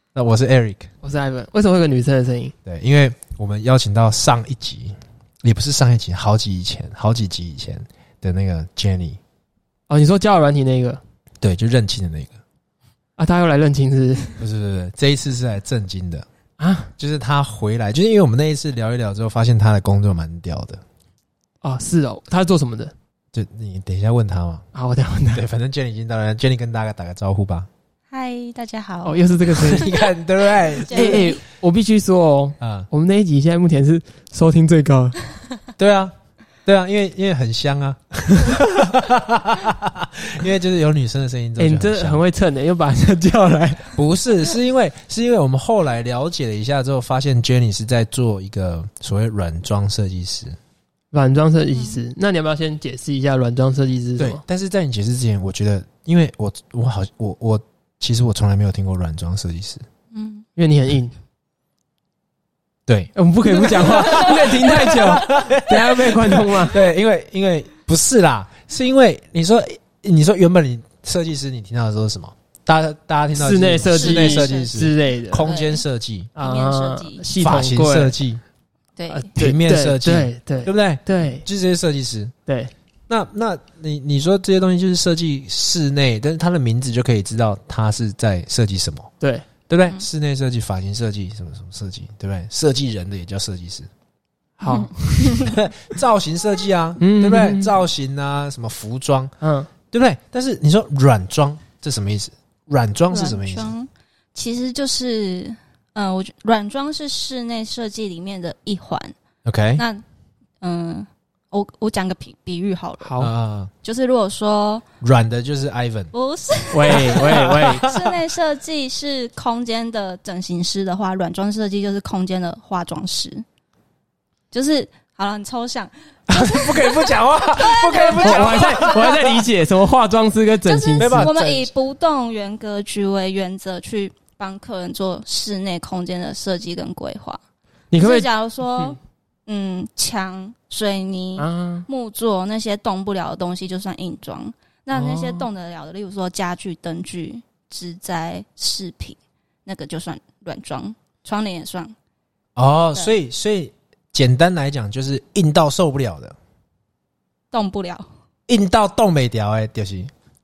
那我是 Eric。我是艾文。为什么会有个女生的声音？对，因为我们邀请到上一集，也不是上一集，好几以前，好几集以前的那个 Jenny，哦，你说交友软体那个对，就认亲的那个。啊？他又来认亲是不是不是不是，不是这一次是来震惊的，啊？就是他回来，就是因为我们那一次聊一聊之后，发现他的工作蛮屌的。哦，是哦，他是做什么的？就你等一下问他嘛。啊，我等一下问他。对，反正 Jenny 已经到了，Jenny 跟大家打个招呼吧。嗨，大家好。哦，又是这个声 音。你看对不对？哎哎、对我必须说哦，啊、我们那一集现在目前是收听最高的。对啊，对啊，因为因为很香啊， 因为就是有女生的声音之哎、后就你香，真的很会蹭的、又把人家叫来。不是，是因为是因为我们后来了解了一下之后，发现 Jenny 是在做一个所谓软装设计师。软装设计师，那你要不要先解释一下软装设计师是嗯什对么，？但是在你解释之前，我觉得，因为我我好我我其实我从来没有听过软装设计师。嗯，因为你很硬，对哎我们不可以不 讲话，不可以停太久， 等一下要被关通吗？对，因为因为不是啦，是因为你说你说原本你设计师你听到的都是什么？大家大家听到的是室内设计室内设计师、之类的空间设计、平面设计啊系统发型柜设计，对，啊平对面对设计对对对不对？对就是这些设计师。对，那那你你说这些东西就是设计室内，但是它的名字就可以知道它是在设计什么，对，对不对？嗯室内设计、发型设计，什么什么设计，对不对？设计人的也叫设计师，好， 造型设计啊，嗯对不嗯对？造型啊，什么服装，嗯，对不对？但是你说软装，这什么意思？软装是什么意思？装其实就是，嗯、我觉软装是室内设计里面的一环。 OK，那，嗯、我我讲个比比喻好了，啊、好，就是如果说软的就是 Ivan，不是喂喂 喂，室内设计是空间的整形师的话，软装设计就是空间的化妆师。就是好了，很抽象，不可以不讲 话，不可以不我我还在我还在理解什么化妆师跟整形没师办法我们整以不动元格局为原则去帮客人做室内空间的设计跟规划。你可不可就以假如说，嗯，墙、水泥、啊？木作那些动不了的东西，就算硬装。那那些哦动得了的，例如说家具、灯具、植栽、饰品，那个就算软装，窗帘也算。哦，对所以所以简单来讲，就是硬到受不了的，动不了， 硬到动没掉哎，就是